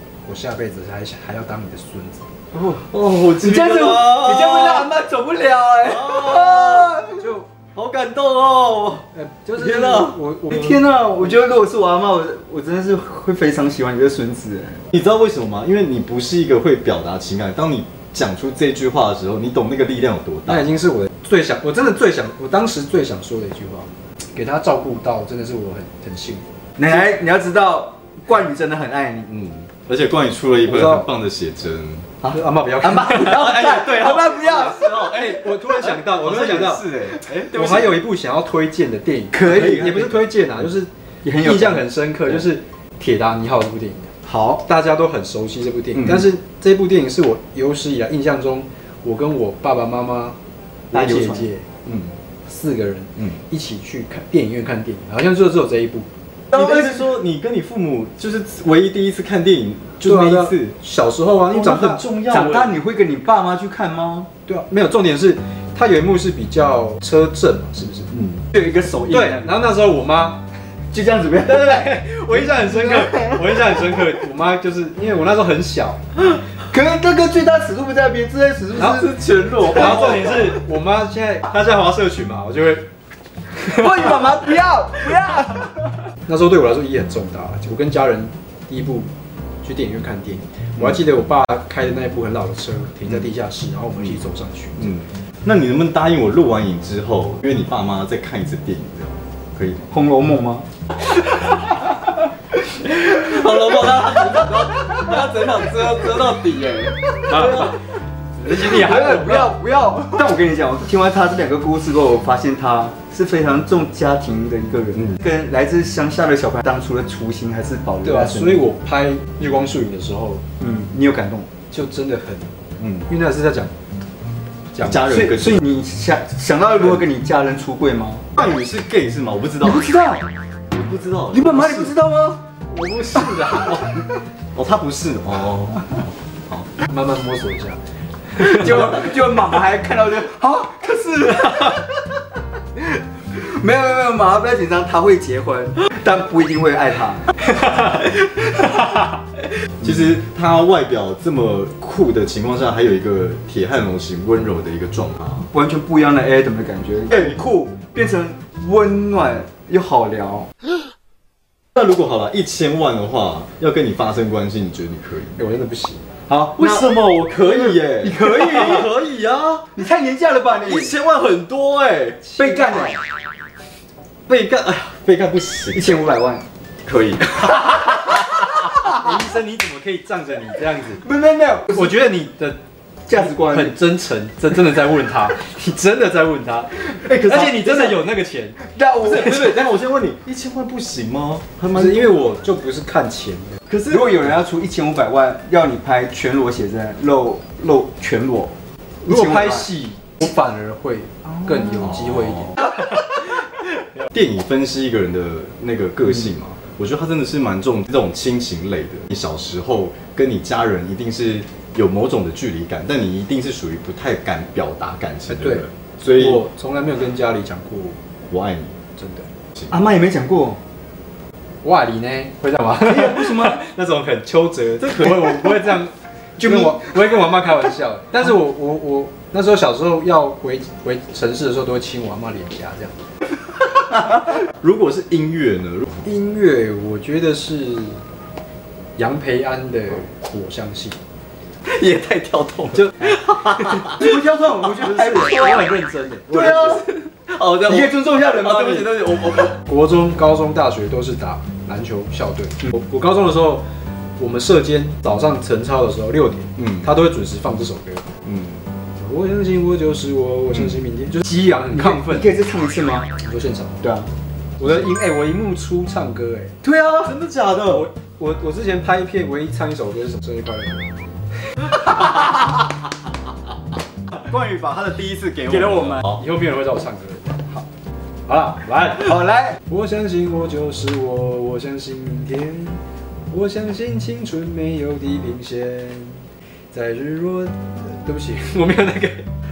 我下辈子还还要当你的孙子。”哦，你这样子，你这样会让阿妈走不了哎，啊就好感动哦！呃，就是天哪，我我天哪！我觉得如果是我阿妈，我我真的是会非常喜欢你这个孙子哎。你知道为什么吗？因为你不是一个会表达情感，当你讲出这句话的时候，你懂那个力量有多大那。已经是我的最想，我真的最想，我当时最想说的一句话，给他照顾到，真的是我很很幸福。奶奶，你要知道，冠宇真的很爱你。嗯，而且冠宇出了一我本知道很棒的写真。啊，阿妈不要阿看，妈不要看，对，啊阿妈不要。哎，我突然想到，我突然 想到，是哎哎， 对我不起还有一部想要推荐的电影，可以也不是推荐嗯啊，就是也很有印象很深刻，对就是《铁达尼号》这部电影。好，大家都很熟悉这部电影，嗯但是这部电影是我有史以来印象中，我跟我爸爸妈妈、大我家有姐传姐嗯四个人嗯。一起去看电影院看电影，好像就只有这一部。嗯你的意思说，你跟你父母就是唯一第一次看电影，就是对那啊一次。哦小时候啊，你长大很重要。长大你会跟你爸妈去看吗？对啊，没有重点是，它有一幕是比较车震嘛，是不是？嗯，就有一个手印，对，然后那时候我妈，就这样子呗。对对对， 我印象很深刻，我印象很深刻，我妈就是因为我那时候很小， 可是哥哥最大尺度不在别人，最大尺度然后是全裸。然后重点是我妈现在她现在滑社群嘛，我就会不，你妈妈不要不要。那时候对我来说意义很重大。我跟家人第一部去电影院看电影，我还记得我爸开的那一部很老的车停在地下室，然后我们一起走上去。嗯，那你能不能答应我录完影之后，约你爸妈再看一次电影，这样可以吗？ 《红楼梦》吗？ 《红楼梦》他整场遮遮到底哎。啊，而且你还我不要不要。但我跟你讲，我听完他这两个故事后，我发现他是非常重家庭的一个人，嗯跟来自乡下的小朋友当初的初心还是保留对啊，在身所边以我拍《日光树影》的时候，嗯，你有感动。就真的很，嗯，因为那是在讲讲家人所以跟啊所以你想想到如何跟你家人出柜吗？伴侣是 gay 是吗？我不知道你，不知道，我不知道。你妈妈你不知道吗？我不是啊。 哦，他不是哦。慢慢摸索一下。 结果结果妈妈还看到就啊，可是。 没有没有没有，妈妈不要紧张，她会结婚，但不一定会爱他。其实他外表这么酷的情况下，还有一个铁汉柔情温柔的一个状态。完全不一样的 Adam 哎的感觉，很酷，变成温暖又好聊。那如果好了，一千万的话，要跟你发生关系，你觉得你可以？哎我真的不行。好，为什么我可以耶？你可以，可以 啊！你太廉价了吧你一？千万很多哎、被干了，被干，哎呀，被干不行一，千五百万。 可以。林医生，你怎么可以仗着你这样子？没有没有没有，我觉得你的价值观很真诚，真真的在问 他，你真的在问他，哎可是他而且你真的有那个钱，但我不是不是，但我先问你，一千万不行吗？还不蛮是因为我就不是看钱的，可是如果有人要出一千五百万，要你拍全裸写真，露露全裸，如果拍1500万，戏，我反而会更有机会一点。电影分析一个人的那个个性嘛，我觉得他真的是蛮重这种亲情类的。你小时候跟你家人一定是有某种的距离感，但你一定是属于不太敢表达感情的人。对所以我从来没有跟家里讲过，我爱你。真的。阿妈也没讲过，我爱你呢，会这样吗？为什么那种很邱泽？这不会，我不会这样，就跟我不会跟我妈开玩 笑。但是我我我那时候小时候要回回城市的时候，都会亲我阿妈脸颊这样。如果是音乐呢？如音乐，我觉得是杨培安的《我相信》，也太跳动了，嗯就这不叫算，我觉得 还不错我啊。很 认真的。对啊，哦，这样你可以尊重一下人吗？啊对不起，对不起，我我国中、高中、大学都是打篮球校队。嗯我我高中的时候，我们社间早上晨操的时候六点，嗯他都会准时放这首歌。嗯，我相信我就是我，我相信明天，就是激昂很你亢奋你。可以再唱一次吗？你说现场，对啊，我的音哎、我荧幕出唱歌哎、对啊，真的假我的？我我之前拍片唯一唱一首歌是什么？生日快乐歌。关羽把他的第一次给我给了我们好，以后没有人会找我唱歌了。好，好了，来。好来，我相信我就是我，我相信明天，我相信青春没有地平线，在日落。对不起， 我没有那个。